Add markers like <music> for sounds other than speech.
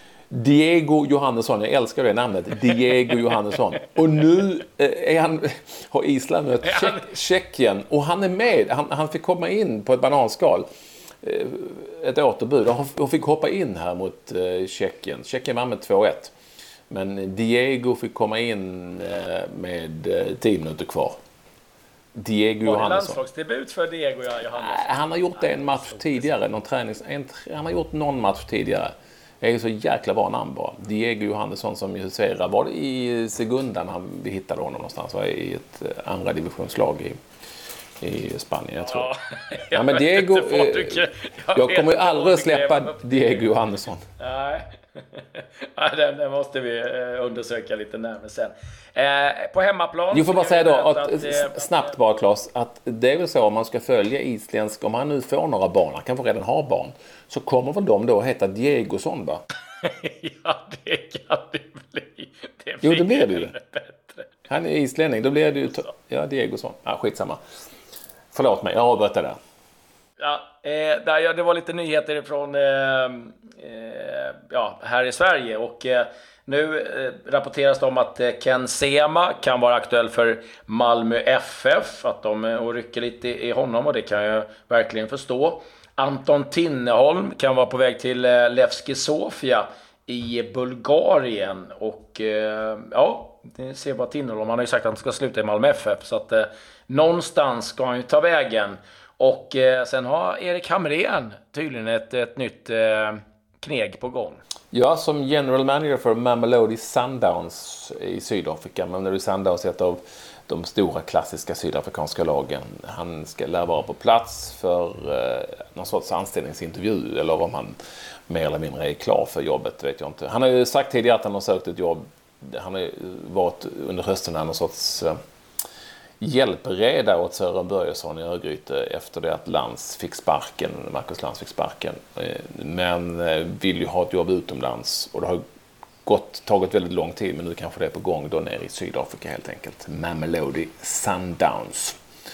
Diego Johannesson, jag älskar det namnet. Diego Johannesson. Och nu eh, är han, har Island mött Tjeckien och han är med. Han, han fick komma in på ett bananskal. Eh, ett återbud och fick hoppa in här mot eh, Tjeckien. Tjeckien vann med 2-1. Men Diego fick komma in med 10 minuter kvar. Diego Var det Johannesson. landslagsdebut för Diego Johannesson? Han har gjort det en match tidigare. Någon tränings, en, han har gjort någon match tidigare. Det är så jäkla bra namn bara. Diego Johannesson som huserar, var det i Segundan han, vi hittade honom någonstans? Var I ett eh, andra divisionslag i, i Spanien, jag tror. Ja, <laughs> jag, ja, men Diego, eh, jag, jag kommer ju aldrig att släppa Diego Johannesson. Nej. <laughs> det, det, måste vi eh, undersöka lite närmare sen. Eh, på hemmaplan... Jag får bara säga då, att, att, snabbt bara Claes, att det är väl så om man ska följa isländsk, om han nu får några barn, han kanske redan har barn, så kommer väl de då heta Diegosson va? <laughs> ja, det kan det bli. Det jo, det blir det ju. Han är islänning, då blir det ju... Ja, Diegosson. Ja, skitsamma. Förlåt mig, jag avbröt det där. Ja, eh, där, ja, det var lite nyheter från eh, eh, ja, här i Sverige och eh, nu eh, rapporteras det om att eh, Ken Sema kan vara aktuell för Malmö FF, att de eh, och rycker lite i honom och det kan jag verkligen förstå. Anton Tinneholm kan vara på väg till eh, Levski Sofia i Bulgarien och eh, ja, det ser bara Tinneholm. Han har ju sagt att han ska sluta i Malmö FF så att någonstans ska han ju ta vägen. Och eh, sen har Erik Hamrén tydligen ett, ett nytt eh, kneg på gång. Ja, som general manager för Mamelodi Sundowns i Sydafrika. Mamelodi Sundowns är ett av de stora klassiska sydafrikanska lagen. Han ska lär vara på plats för eh, någon sorts anställningsintervju eller om han mer eller mindre är klar för jobbet vet jag inte. Han har ju sagt tidigare att han har sökt ett jobb. Han har varit under hösten någon sorts eh, hjälpreda åt Sören Börjesson i Örgryte efter det att Lantz fick sparken, Marcus Lantz fick sparken. Eh, men eh, vill ju ha ett jobb utomlands och det har gått, tagit väldigt lång tid men nu kanske det är på gång då nere i Sydafrika helt enkelt. Mamelody Sundowns.